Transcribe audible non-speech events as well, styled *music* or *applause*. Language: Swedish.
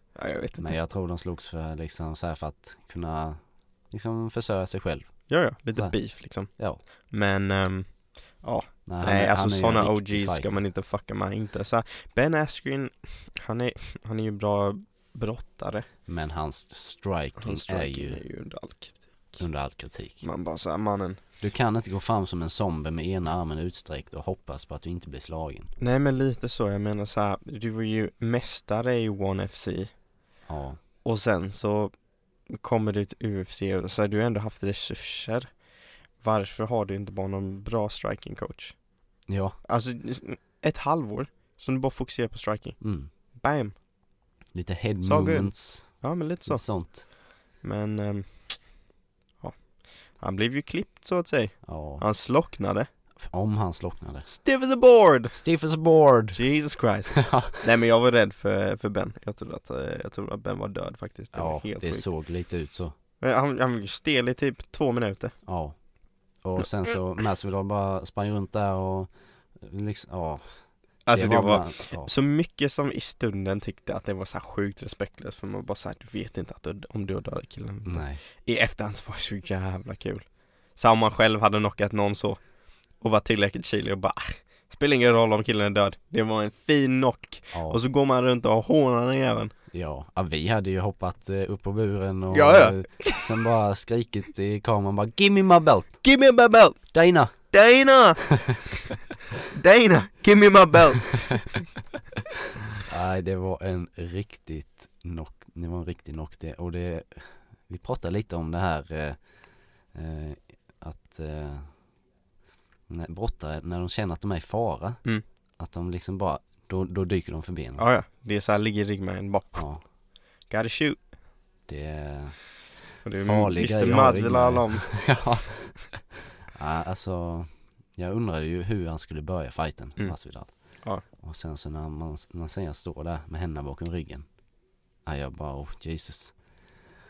Ja, jag vet Men inte. jag tror de slogs för liksom så här för att kunna liksom försörja sig själv. Ja, ja, lite Nej. beef liksom. Ja. Men, ehm, Nej, han nej, är- alltså han är ju en sådana OGs riktig ska fighter. man inte fucka med. Inte så här, Ben Askren, han är, han är ju bra brottare. Men hans striking, Hans striking är ju under all kritik. under all kritik. Man bara såhär, mannen. Du kan inte gå fram som en zombie med ena armen utsträckt och hoppas på att du inte blir slagen. Nej men lite så, jag menar så här, du var ju mästare i One FC Ja, och sen så kommer du till UFC och så har du ändå haft resurser. Varför har du inte bara någon bra striking coach? ja, Alltså ett halvår som du bara fokuserar på striking. mm. Bam! Lite head Så good. movements, Ja men lite så. lite sånt. Men ehm, ja. Han blev ju klippt så att säga. Ja, Han slocknade. om han slocknade. Stiff as a board! Stiff as a *laughs* board! Jesus Christ. Nej men jag var rädd för, för Ben. Jag trodde att, eh, jag trodde att Ben var död faktiskt. Det var ja, helt det sjukt. såg lite ut så. Men Han, han var ju stel i typ två minuter. Ja, Och sen så Masvidal bara sprang runt där och liksom, ja. Alltså det var bland- ja. så mycket som i stunden tyckte att det var så här sjukt respektlöst för man bara såhär, du vet inte att du, om du dödade killen eller inte." Nej. I efterhand så var det så jävla kul Samma om man själv hade knockat någon så Och var tillräckligt kylig och bara "Ah, Spelar ingen roll om killen är död Det var en fin knock Ja. Och så går man runt och hånar den jäveln Ja, ja, vi hade ju hoppat eh, upp på buren och Ja, ja. eh, sen bara skrikit i kameran bara Give me my belt! Give me my belt! Dana! *laughs* Dana! Dana! Give me my belt! Nej, det var en riktigt knock, det var en riktig knock det och det Vi pratade lite om det här eh, eh, att eh, när- brottare, när de känner att de är i fara Mm. Att de liksom bara, då, då dyker de förbi en. Ja, ja. Det är såhär, ligger i ryggmärgen bara Ja, Gotta shoot! det är Och det Farlig visste grej att ha i Masvidal ryggmärgen. om *laughs* Ja, alltså Jag undrade ju hur han skulle börja fighten, Mm. Masvidal Ja. Och sen så när man, när Sia står där med händerna bakom ryggen Ja, jag bara, oh Jesus